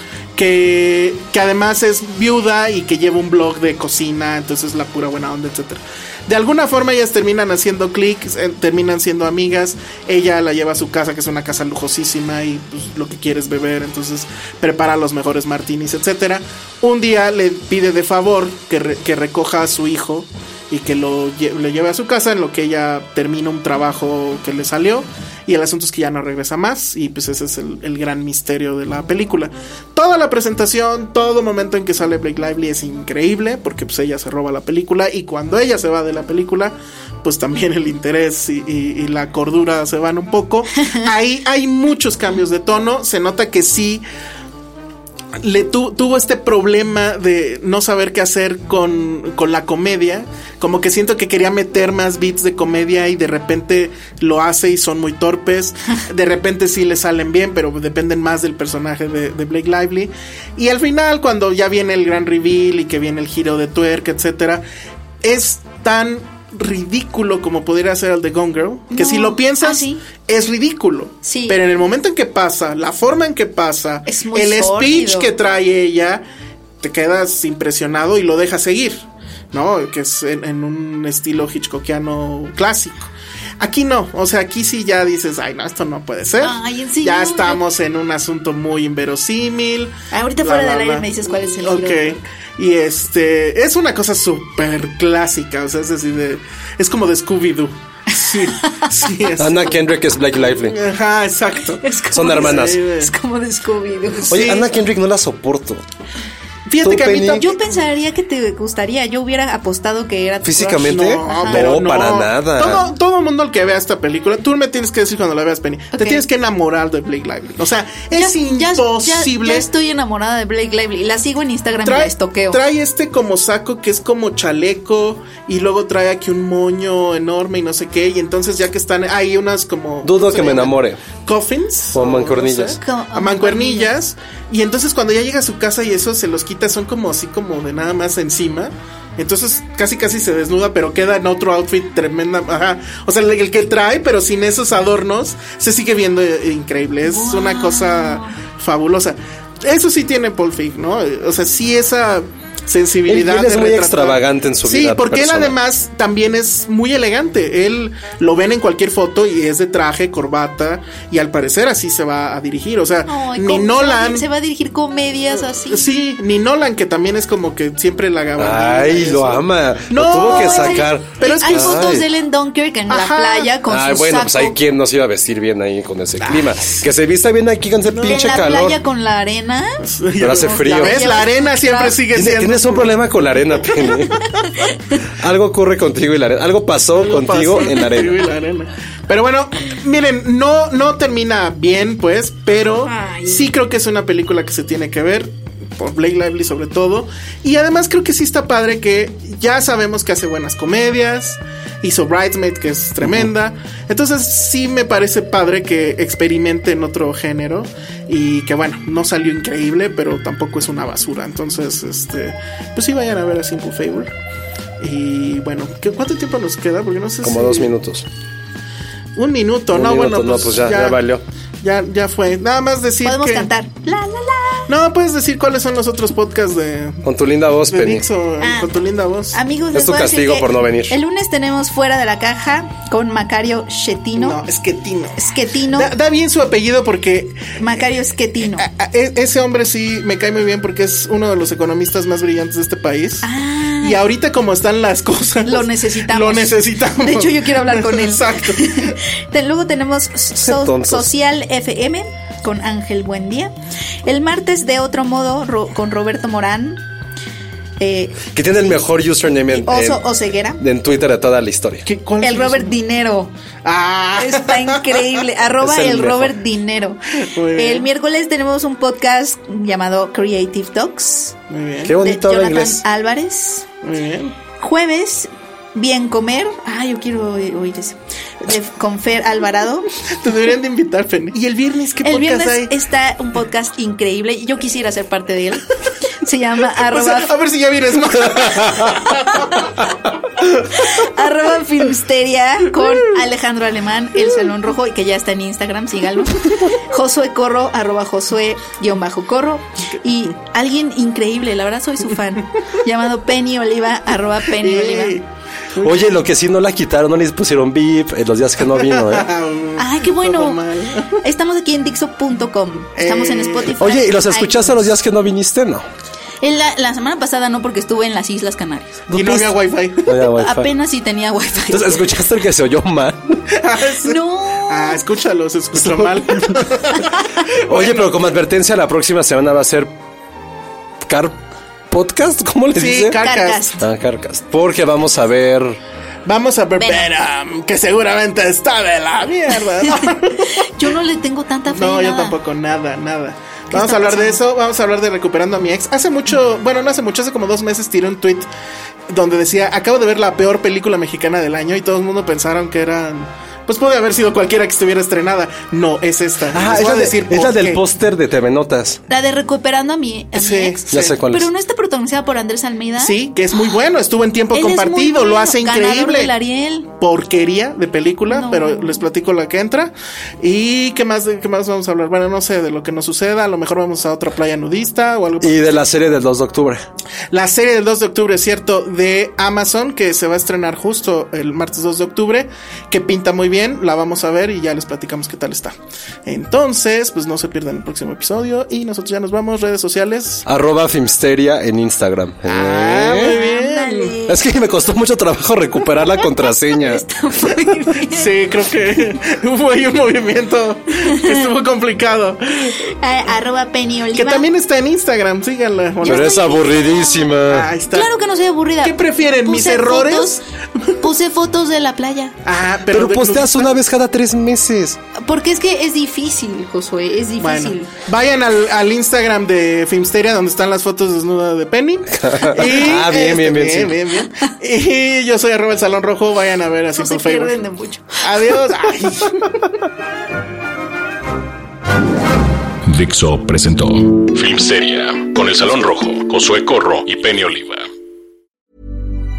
que, que además es viuda y que lleva un blog de cocina, entonces la pura buena onda, etcétera. De alguna forma ellas terminan haciendo clics, eh, terminan siendo amigas. Ella la lleva a su casa, que es una casa lujosísima y pues, lo que quiere es beber, entonces prepara los mejores martinis, etcétera. Un día le pide de favor que, re- que recoja a su hijo y que lo, lle- lo lleve a su casa en lo que ella termina un trabajo que le salió y el asunto es que ya no regresa más y pues ese es el, el gran misterio de la película. Toda la presentación, todo momento en que sale Blake Lively es increíble porque pues ella se roba la película y cuando ella se va de la película pues también el interés y, y- y la cordura se van un poco. Ahí hay muchos cambios de tono, se nota que sí le tu- tuvo este problema de no saber qué hacer con, con la comedia. Como que siento que quería meter más beats de comedia y de repente lo hace y son muy torpes. De repente sí le salen bien, pero dependen más del personaje de, de Blake Lively. Y al final, cuando ya viene el gran reveal y que viene el giro de tuerca, etcétera, es tan ridículo como pudiera ser el de Gone Girl. Que No. si lo piensas, Ah, sí. es ridículo. Sí. Pero en el momento en que pasa, la forma en que pasa, Es muy el speech sórdido. que trae ella, te quedas impresionado y lo dejas seguir, ¿no? Que es en, en un estilo hitchcockiano clásico. Aquí no, o sea, aquí sí ya dices, ay, no, esto no puede ser. Ay, en serio. ya estamos en un asunto muy inverosímil. Ahorita La, fuera la, del aire la. me dices cuál es el giro Ok. de- Y este es una cosa súper clásica, o sea, es decir, de- es como de Scooby-Doo. Sí, sí, es. Anna Kendrick es Blake Lively. Ajá, exacto. Es como Son de- hermanas. Es como de Scooby-Doo. Oye, Pues Sí. Anna Kendrick no la soporto. Fíjate Tú, que a mí Penny. tampoco- Yo pensaría que te gustaría. Yo hubiera apostado que era tu crush. Físicamente, No, Ajá. Ah, pero no, para nada. Todo, todo mundo el que vea esta película, tú me tienes que decir cuando la veas, Penny. Te Ok. tienes que enamorar de Blake Lively. O sea, Ya- es ya- imposible. Ya, ya estoy enamorada de Blake Lively. La sigo en Instagram y la estoqueo. trae este como saco que es como chaleco y luego trae aquí un moño enorme y no sé qué. Y entonces ya que están hay unas como... Dudo ¿cómo se que me llaman? enamore. Coffins. O mancuernillas. no sé, Co- a mancuernillas. Y entonces cuando ya llega a su casa y eso se los quita, son como así como de nada más encima. Entonces casi casi se desnuda, pero queda en otro outfit tremenda. Ajá. O sea, el, el que trae, pero sin esos adornos, se sigue viendo eh, increíble. Es una cosa fabulosa. Eso sí tiene Paul Feig, ¿no? Eh, O sea, sí esa sensibilidad. Él- él es de muy retratar- extravagante en su sí, vida porque él personal. además además, también es muy elegante. Él lo ven en cualquier foto y es de traje, corbata y al parecer así se va a dirigir. O sea, Ay, ni ¿cómo Nolan. Se va a dirigir comedias así. Sí, ni Nolan, que también es como que siempre la gaba. Ay, lo ama. No, lo tuvo que es- sacar. pero es Hay que- fotos Ay. de él en Dunkirk en Ajá. la playa con Ay, su bueno, saco. pues hay quien no se iba a vestir bien ahí con ese clima. Que se vista bien aquí con ese en pinche la calor. playa con la arena. Pero hace frío. ¿Ves? La arena siempre sigue Tiene- siendo. Tienes un problema con la arena, Penny. Algo ocurre contigo y la arena. Algo pasó contigo Pasa en la arena. contigo y la arena. Pero bueno, miren, no, no termina bien, pues, pero Ay. sí creo que es una película que se tiene que ver. Por Blake Lively sobre todo. Y además creo que sí está padre que ya sabemos que hace buenas comedias. Hizo Bridesmaid, que es tremenda. Entonces sí me parece padre que experimente en otro género. Y que bueno, no salió increíble, pero tampoco es una basura. Entonces, este, pues sí vayan a ver a Simple Favor. Y bueno, ¿qué- ¿cuánto tiempo nos queda? Porque no sé Como si- dos minutos. un minuto, Un no, minuto, bueno, no, pues, pues ya- ya valió. Ya, ya fue. Nada más decir. Podemos que- cantar. La, la, la. No, puedes decir cuáles son los otros podcasts de, Con tu linda voz, de Penny. Dixo eh, Ah. con tu linda voz. Amigos, Es les tu voy a decir castigo que por no venir. El lunes tenemos Fuera de la Caja con Macario Chetino. No, es que Tino. Esquetino. Da, da bien su apellido porque Macario Esquetino. a- a- e- ese hombre sí me cae muy bien porque es uno de los economistas más brillantes de este país. Ah. Y ahorita como están las cosas. Lo necesitamos. Lo necesitamos. De hecho, yo quiero hablar con él. Exacto. eh. Te- Luego tenemos So- Tontos. Social FM con Ángel Buendía. El martes, de otro modo, Ro- con Roberto Morán. Eh, Que tiene el mejor username en, Oso en- o Ceguera. en Twitter de toda la historia. ¿Qué- cuál El es? Robert Dinero. Ah. Está increíble. Arroba Es el el, mejor. Robert Dinero. Muy bien. El miércoles tenemos un podcast llamado Creative Talks. Muy bien. Qué de bonito habla Jonathan inglés. Álvarez. Muy bien. Jueves, Bien Comer. Ah, yo quiero oír oír ese. De, con Fer Alvarado. Te deberían de invitar, Penny. ¿Y el viernes qué El podcast viernes hay? está un podcast increíble. y Yo quisiera ser parte de él. Se llama O sea, arroba, a ver si ya vienes más. arroba Filmsteria con Alejandro Alemán, El Salón Rojo, y que ya está en Instagram, sígalo. Josué Corro, arroba Josué guión bajo Corro. Y alguien increíble, la verdad soy su fan, llamado Penny Oliva, arroba Penny Oliva. Oye, lo que sí no la quitaron, no les pusieron VIP en los días que no vino, ¿eh? Ah, mm. Ay, qué bueno. Estamos aquí en Dixo.com. Estamos en Eh, Spotify. Oye, ¿y los escuchaste los días que no viniste? No. En La, la semana pasada no, porque estuve en las Islas Canarias. Y no había wifi. No había wifi. Apenas si tenía wifi. Entonces, ¿escuchaste el que se oyó mal? no. Ah, escúchalo, se escucha mal. Oye, pero como advertencia, la próxima semana va a ser Car Podcast, ¿cómo les Sí, dice? Car- Carcas. Ah, Carcast. Porque vamos a ver. Vamos a ver Venom. Venom, que seguramente está de la mierda. Yo no le tengo tanta fe. No, ni yo nada. tampoco, nada, nada. Vamos está a hablar de pasando? eso, vamos a hablar de recuperando a mi ex. Hace mucho, bueno, no hace mucho, hace como dos meses tiré un tweet donde decía, acabo de ver la peor película mexicana del año y todo el mundo pensaron que eran... Pues puede haber sido cualquiera que estuviera estrenada. No, es esta. Ah, Les Ah, es voy la, a de- decir es por la del qué. póster de TV Notas. La de recuperando a mi, a mi Sí, ex. Ya sé cuál Pero es. no está protagonizada por Andrés Almeida. Sí, que es muy bueno, estuvo en tiempo Ah. Él es muy compartido, bueno, lo hace ganador increíble. del Ariel. porquería de película, No. pero les platico la que entra. ¿Y qué más, de, qué más vamos a hablar? Bueno, no sé, de lo que nos suceda, a lo mejor vamos a otra playa nudista o algo. Y de la serie del 2 de octubre. La serie del 2 de octubre, cierto, de Amazon, que se va a estrenar justo el martes 2 de octubre, que pinta muy bien, la vamos a ver y ya les platicamos qué tal está. Entonces, pues no se pierdan el próximo episodio y nosotros ya nos vamos, redes sociales. Arroba Filmsteria en Instagram. Eh. Ah, muy bien. Eh, Ándale. Es que me costó mucho trabajo recuperar la contraseña. Muy bien. Sí, creo que hubo ahí un movimiento que estuvo complicado. Eh, arroba Penny Oliva. Que también está en Instagram, síganla. Bueno, Pero es aburridísima. ahí está. Claro que no soy aburrida. ¿Qué prefieren, mis errores? fotos- puse fotos de la playa. Ah, pero, Pero de- posteas una vez cada tres meses. Porque es que es difícil, Josué. Es Bueno, difícil. vayan al, al Instagram de Filmsteria donde están las fotos desnudas de Penny. Y, este, Ah, bien, bien, bien, sí. bien, bien. Y yo soy arroba el Salón Rojo, vayan a ver así No se por favor. pierden de mucho. Adiós. Ay. Dixo presentó Filmsteria con El Salón Rojo, Josué Corro y Penny Oliva.